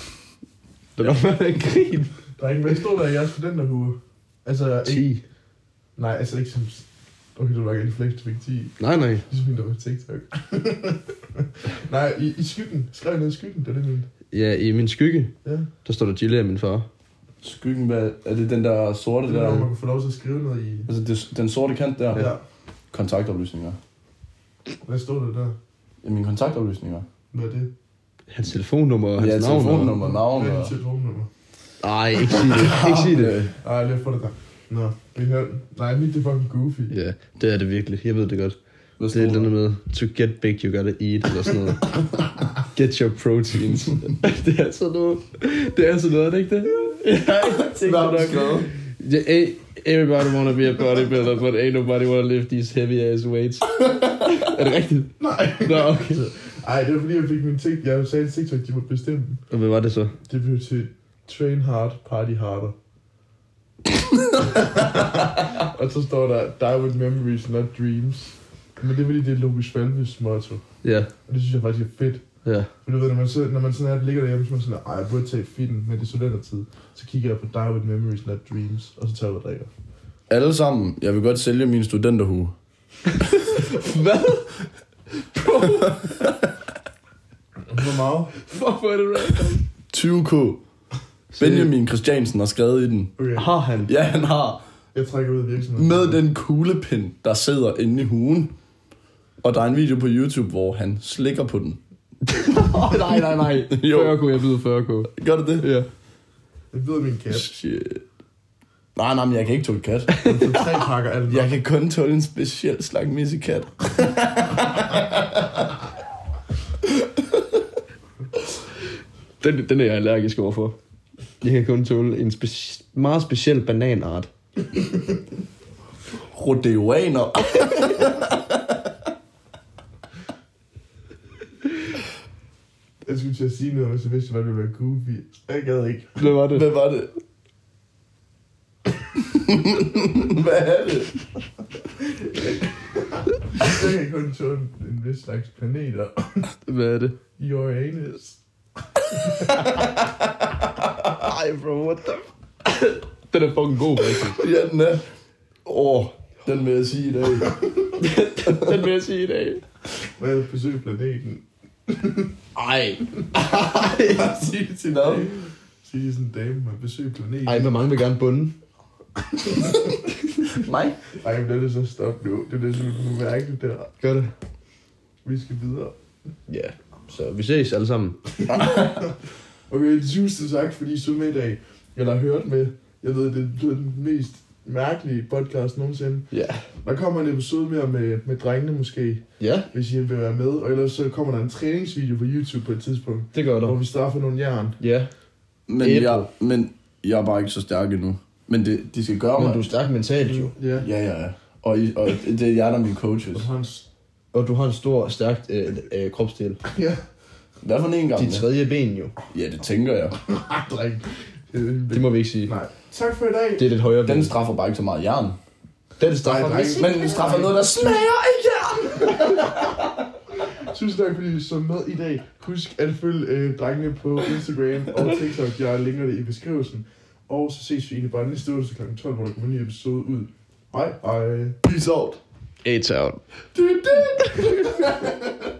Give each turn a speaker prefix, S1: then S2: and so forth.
S1: Der var en grin.
S2: Der er ikke hvad stod der i jeres studenterhue. Altså, ikke,
S1: 10.
S2: nej, altså ikke som... Okay, du var ikke en flex, du fik 10.
S1: Nej, nej.
S2: Ligesom hende, der var på TikTok. nej, i, i skyggen. Skrev ned i skyggen, det er det min.
S1: Ja, i min skygge,
S2: Ja.
S1: der står der Gille af min far.
S3: Skyggen, hvad, er det den der sorte
S2: Det er der, man
S3: der?
S2: kunne få lov til at skrive noget i.
S3: Altså det, den sorte kant der?
S2: Ja.
S3: Kontaktoplysninger.
S2: Hvad stod der der?
S3: Ja, mine kontaktoplysninger.
S2: Hvad er det?
S1: Hans telefonnummer og hans
S3: Ja,
S1: navn.
S3: telefonnummer, navn
S2: Hvad er
S3: og...
S2: dit telefonnummer?
S1: Nej, ikke sige det. Ikke sige det.
S2: Nej, det er for det der. Nå, vi hører den. Nej, mit det er fucking goofy.
S1: Ja, det er det virkelig. Jeg ved det godt.
S3: Hvad
S1: Det er et
S3: stod
S1: eller
S3: der?
S1: andet med, to get big, you gotta eat, eller sådan noget. Get your proteins. det er altså noget. Det er altså noget, er det ikke det? Ja, jeg tænker
S3: Hvad har du
S1: nok.
S3: skrevet?
S1: Yeah, eh, everybody wanna be a bodybuilder, but ain't nobody wanna lift these heavy ass weights. er det rigtigt?
S2: Nej.
S1: Nå, okay.
S2: Ej, det var fordi, jeg fik min ting. Jeg sagde til TikTok, de må bestemme.
S1: Og hvad var det så?
S2: Det blev til train hard, party harder. og så står der, die with memories, not dreams. Men det er fordi, det er Lovis Valves motto.
S1: Ja,
S2: Og det synes jeg faktisk er fedt.
S1: ja.
S2: For du ved, når man, sidder, når man sådan her ligger derhjemme, så er man sådan, ej, jeg burde tage filmen, men det er studentertid. Så kigger jeg på Die with Memories, Not Dreams, og så tager jeg og drikker.
S3: Alle sammen, jeg vil godt sælge min studenterhue.
S1: Hvad?
S2: Hvor meget?
S1: Fuck, hvor er det random?
S3: 20k. Benjamin Christiansen har skrevet i den.
S2: Okay,
S1: Har han?
S3: Ja, han har.
S2: jeg trækker ud af virksomheden.
S3: Med den kuglepind, der sidder inde i hugen. Og der er en video på YouTube, hvor han slikker på den.
S1: Oh, nej, nej, nej.
S3: Jo.
S1: 40k, jeg byder 40k.
S3: Gør du det?
S1: Ja.
S2: Jeg bider min kat.
S3: Shit. Nej, nej, men jeg kan ikke tåle kat.
S2: Den får tre pakker alt.
S3: Jeg kan kun tåle en speciel slags missekat.
S1: Den, den er jeg allergisk overfor. Jeg kan kun tåle en speci- meget speciel bananart.
S3: Rodeoaner.
S2: Jeg skulle til at sige noget, hvis jeg vidste, hvad det ville være goofy. Jeg gad ikke.
S1: Hvad var det?
S3: Hvad var det? Hvad er det?
S2: Jeg kan kun tåle en vis slags planeter.
S1: Hvad er det?
S2: Your anus.
S1: Ej, bro, what the... den er fucking god, faktisk.
S3: Ja, den er. Åh, den vil jeg sige i dag.
S1: den vil jeg sige i dag.
S2: Hvad er besøg planeten?
S1: Ej.
S3: Jeg siger det til navn.
S2: Sige til sådan en dame, man besøg planeten.
S1: Ej, hvor mange vil gerne bunde?
S3: Mig?
S2: Ej, men det er så stop nu. Det er det, som du mærke der.
S1: Gør det.
S2: Vi skal videre.
S1: Ja, så vi ses alle sammen.
S2: Okay, tusind tak, fordi I så med i dag. Eller har hørt med. Jeg ved, det er den mest mærkelige podcast nogensinde.
S1: Ja.
S2: Der kommer en episode mere med, med drengene måske,
S1: Ja,
S2: hvis I vil være med. Og ellers så kommer der en træningsvideo på YouTube på et tidspunkt,
S1: det gør
S2: hvor
S1: der.
S2: vi straffer nogle jern.
S1: Ja,
S3: Men
S1: Æble.
S3: jeg, men jeg er bare ikke så stærk endnu. Men det, de skal gøre
S1: men
S3: mig.
S1: du er stærk mentalt jo.
S2: Ja.
S3: Ja, ja, ja. Og, I, og det er jer, der er mine coaches.
S2: Og så har en s-
S1: Og du har en stor, stærk øh, øh, kropsdel.
S2: Ja.
S3: Hvad for en gang?
S1: Dit tredje ben jo.
S3: Ja, det tænker jeg.
S2: Ah, dreng. Øh,
S1: Det må vi ikke sige.
S2: Nej. Tak for i dag.
S1: Det er dit højre ben.
S3: Den straffer bare ikke så meget jern.
S1: Den straffer
S2: Nej, nej.
S1: mig.
S3: Men den straffer noget, der smager af jern.
S2: Tusind tak, fordi I så med i dag. Husk at følge øh, drengene på Instagram og TikTok. Jeg linker det i beskrivelsen. Og så ses vi egentlig bare næste onsdag kl. 12, hvor der kommer en ny episode ud. Hej, hej.
S3: Peace out.
S1: It's out.
S2: Du, du,